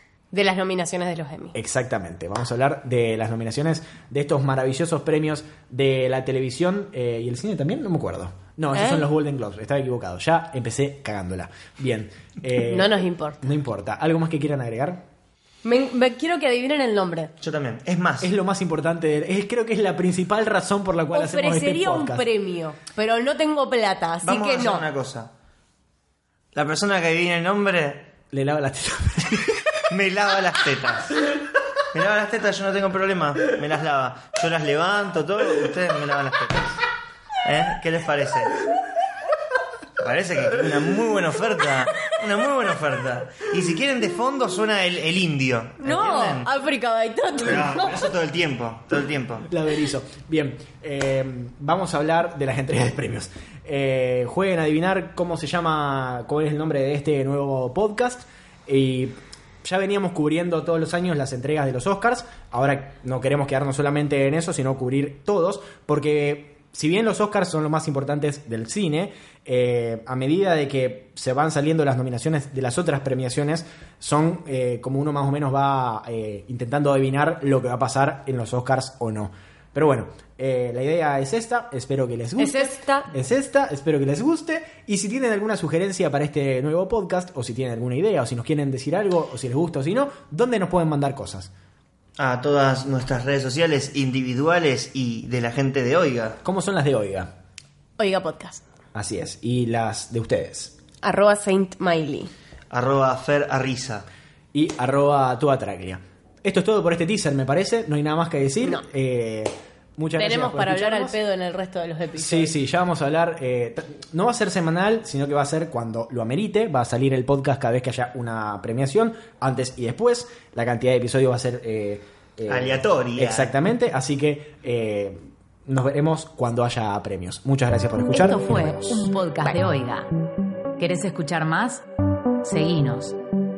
De las nominaciones de los Emmy. Exactamente, vamos a hablar de las nominaciones de estos maravillosos premios de la televisión eh, y el cine también, no me acuerdo. No, esos ¿Eh? son los Golden Globes, estaba equivocado, ya empecé cagándola. Bien. eh, No nos importa. no importa. ¿Algo más que quieran agregar? Me, me quiero que adivinen el nombre. Yo también. Es más, Es lo más importante. de- es- creo que es la principal razón por la cual hacemos este Ofrecería un podcast. premio, pero no tengo plata, así vamos a que hacer no. una cosa. La persona que adivine el nombre Le lava las tetas. me lava las tetas. Me lava las tetas, yo no tengo problema. Me las lava. Yo las levanto, todo. Ustedes me lavan las tetas. ¿Eh? ¿Qué les parece? Parece que es una muy buena oferta. Una muy buena oferta. Y si quieren de fondo suena el, el indio. No, ¿entienden? África Baitoto. Pero, pero eso todo el tiempo. Todo el tiempo. Laberizo. Bien, eh, vamos a hablar de las entregas de premios. Eh, jueguen a adivinar cómo se llama, cuál es el nombre de este nuevo podcast. Y ya veníamos cubriendo todos los años las entregas de los Oscars. Ahora no queremos quedarnos solamente en eso, sino cubrir todos, porque si bien los Oscars son los más importantes del cine, eh, a medida de que se van saliendo las nominaciones de las otras premiaciones, son eh, como uno más o menos va eh, intentando adivinar lo que va a pasar en los Oscars o no. Pero bueno, eh, la idea es esta, espero que les guste. Es esta. Eh. Es esta, espero que les guste. Y si tienen alguna sugerencia para este nuevo podcast, o si tienen alguna idea, o si nos quieren decir algo, o si les gusta o si no, ¿dónde nos pueden mandar cosas? A todas nuestras redes sociales individuales y de la gente de Oiga. ¿Cómo son las de Oiga? Oiga podcast. Así es, y las de ustedes. Arroba Saint Miley. Arroba Fer Arriza. y arroba tu atraglia. Esto es todo por este teaser, me parece. No hay nada más que decir. No. Eh, muchas gracias. Tenemos por para hablar al escucharnos. pedo en el resto de los episodios. Sí, sí, ya vamos a hablar. eh, t- no va a ser semanal, sino que va a ser cuando lo amerite. Va a salir el podcast cada vez que haya una premiación, antes y después. La cantidad de episodios va a ser. eh, eh, Aleatoria. Exactamente, así que eh, nos veremos cuando haya premios. Muchas gracias por escuchar. Esto Nos fue vemos. un podcast de Oiga. ¿Querés escuchar más? Seguinos.